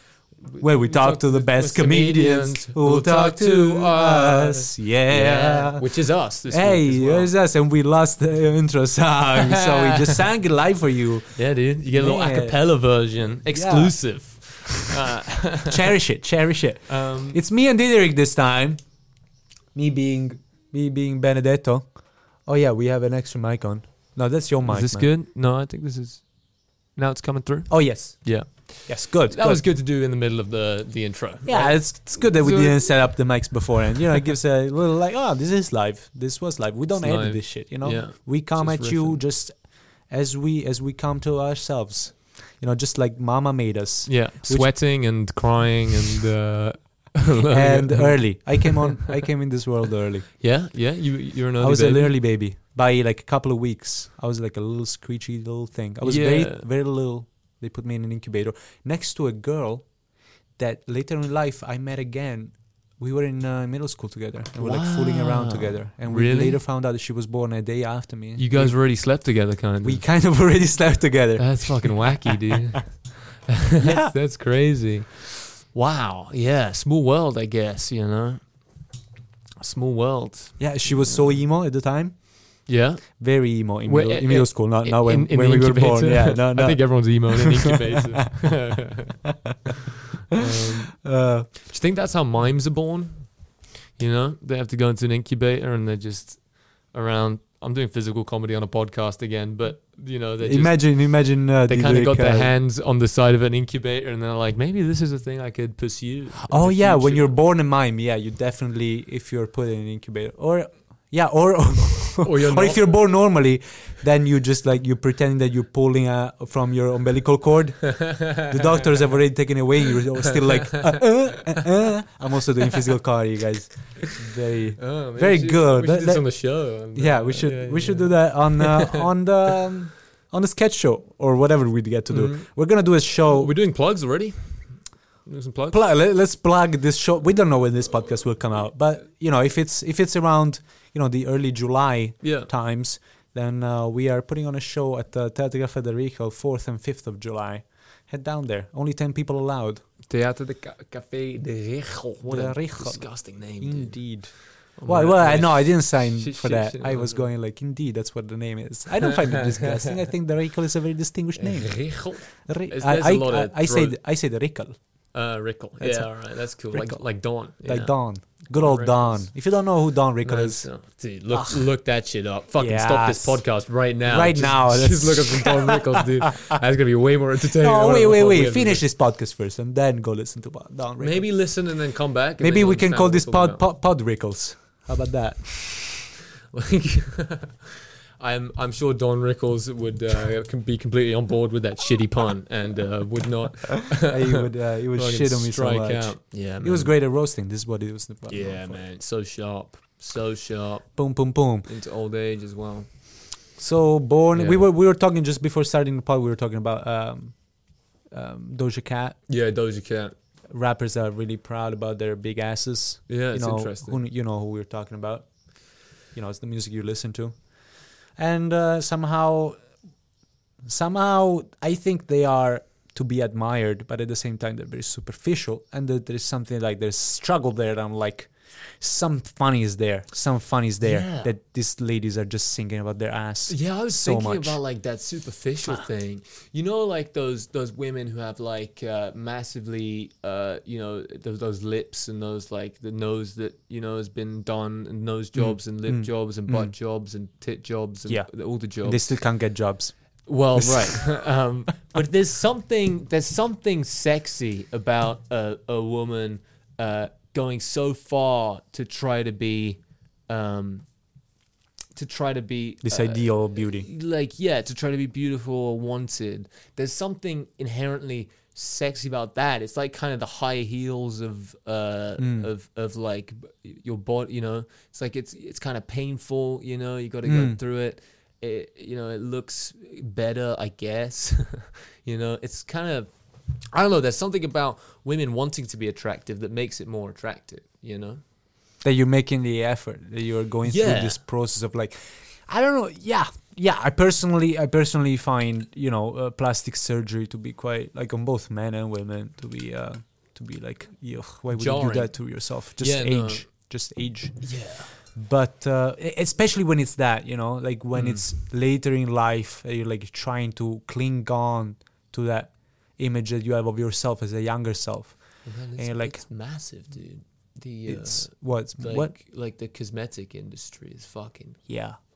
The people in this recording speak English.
Where we talk to the best comedians who'll talk to us. Yeah. which is us. This Hey, week as well. here's us, and we lost the intro song, so we just sang it live for you. yeah, dude, you get a little Yeah. acapella version, exclusive. Uh, cherish it, cherish it. Um, It's me and Diderik this time. Me being me being Benedetto. Oh yeah, we have an extra mic on. No, that's your mic. is this man. good? No, I think this is. Now it's coming through. Oh yes, Yeah, yes, good. that was good to do in the middle of the the intro. Yeah, it's, it's good that we So- didn't set up the mics beforehand. You know, it gives a little like, oh, this is live. This was live. We don't It's edit live. this shit. You know, Yeah. we come Just at you riffing. just as we as we come to ourselves. You know, just like Mama made us. yeah, sweating and crying and. Uh, And early, I came on. I came in this world early. yeah, yeah, you you're an early I was baby. an early baby by like a couple of weeks. I was like a little screechy little thing. I was Yeah. very very little. They put me in an incubator next to a girl that later in life I met again. We were in uh, middle school together and we we're like fooling around Wow. together. And we Really? later found out that she was born a day after me. You guys Uh, already slept together, kind of. we kind of already slept together. That's fucking wacky, dude. that's, that's crazy. Wow. Yeah. Small world, I guess, you know? Small world. Yeah, she was so emo at the time. Yeah. Very emo in, Well, middle, in uh, middle school. Not, not when, In- in when the we were born. incubator. Yeah, no, no. I think everyone's emo in an incubator. Um, uh, do you think that's how mimes are born? You know, they have to go into an incubator and they're just around. I'm doing physical comedy on a podcast again, but, you know, they're just imagine, imagine. Uh, they kind of Diederik, got their uh, hands on the side of an incubator and they're like maybe this is a thing i could pursue in Oh the yeah, when future." you're born a mime, yeah, you definitely if you're put in an incubator or yeah, or or, you're or not- if you're born normally, then you just like you pretend that you're pulling uh, from your umbilical cord. the doctors have already taken away. and You're still like, uh, uh, uh, uh. I'm also doing physical comedy, you guys. Very Oh, maybe Very we should- good. we That- should do this that- on the show and, yeah, uh, we should we yeah, should yeah. do that on uh, on the um, on the sketch show or whatever we get to do. Mhm. We're gonna do a show. Oh, we're doing plugs already Doing some plugs plug, let, us plug this show. We don't know when this podcast will come out, but you know, if it's if it's around, you know, the early July yeah times, then uh, we are putting on a show at the Teatro Federico, fourth and fifth of July. Head down there. Only ten people allowed. teatro de Ca- café de Rijo. what De a Rijo. disgusting name dude. Indeed. Oh my Well, God. well, I know I didn't sign Shit, for shit, that. shit, I no, was no. going like, indeed, that's what the name is. I don't find it disgusting. I think the Rical is a very distinguished name. Rijo. Ri- There's- I, there's a I, lot I, of I say throat. the- I say the Rical, uh Rickle. That's yeah a- all right that's cool Rickle. like like Dawn like yeah. Don. Good old Don. Rickles. If you don't know who Don Rical No, is, no. Dude, look, look that shit up. Fucking stop this Yes. podcast right now. Right Just- now, that's- Just look up some Don Rickles, dude. That's gonna be way more entertaining. No, than wait, wait, whatever the fuck we wait. have to do. Finish this podcast first, and then go listen to Pod- Down Rickles. Maybe listen and then come back. and maybe then we can understand call what this we're talking Pod Pod, pod Rickles. How about that? about. I'm I'm sure Don Rickles would uh, can be completely on board with that shitty pun and uh, would not he would, uh, he would fucking shit on me so strike much. out. Yeah, man. He was great at roasting. This is what he was about. Yeah, man. So sharp, so sharp Boom, boom, boom. into old age as well. So born. We Yeah. were we were talking just before starting the pod. We were talking about um, um, Doja Cat. Yeah, Doja Cat. Rappers are really proud about their big asses. Yeah, it's you know, interesting. Who, you know who we were talking about. You know, it's the music you listen to, and uh, somehow, somehow, I think they are to be admired, but at the same time, they're very superficial, and that there's something like there's struggle there. That I'm like, some fun is there, some fun is there Yeah. that these ladies are just singing about their ass. Yeah, I was so thinking much. Ah. about like that superficial thing. You know, like those those women who have like uh, massively, uh, you know, those, those lips and those like the nose that you know has been done and nose jobs and lip jobs and butt jobs and tit jobs and Mm. Yeah. all the jobs. They still can't get jobs. Well, right. um, but there's something there's something sexy about a, a woman uh, going so far to try to be um, to try to be This uh, ideal beauty. like yeah to try to be beautiful or wanted there's something inherently sexy about that it's like kind of the high heels of uh of of like b- your body you know it's like it's it's kind of painful you know you got to go through it it you know it looks better i guess you know it's kind of i don't know there's something about women wanting to be attractive that makes it more attractive you know that you're making the effort that you're going Yeah. through this process of like i don't know yeah yeah i personally i personally find you know uh, plastic surgery to be quite like on both men and women to be uh to be like ugh, why would you Jarring. do that to yourself just Yeah, no. age just age yeah but uh, e- especially when it's that you know like when Mm. it's later in life that you're like trying to cling on to that image that you have of yourself as a younger self and you're like- it's massive dude the uh, it's what like what like the cosmetic industry is fucking yeah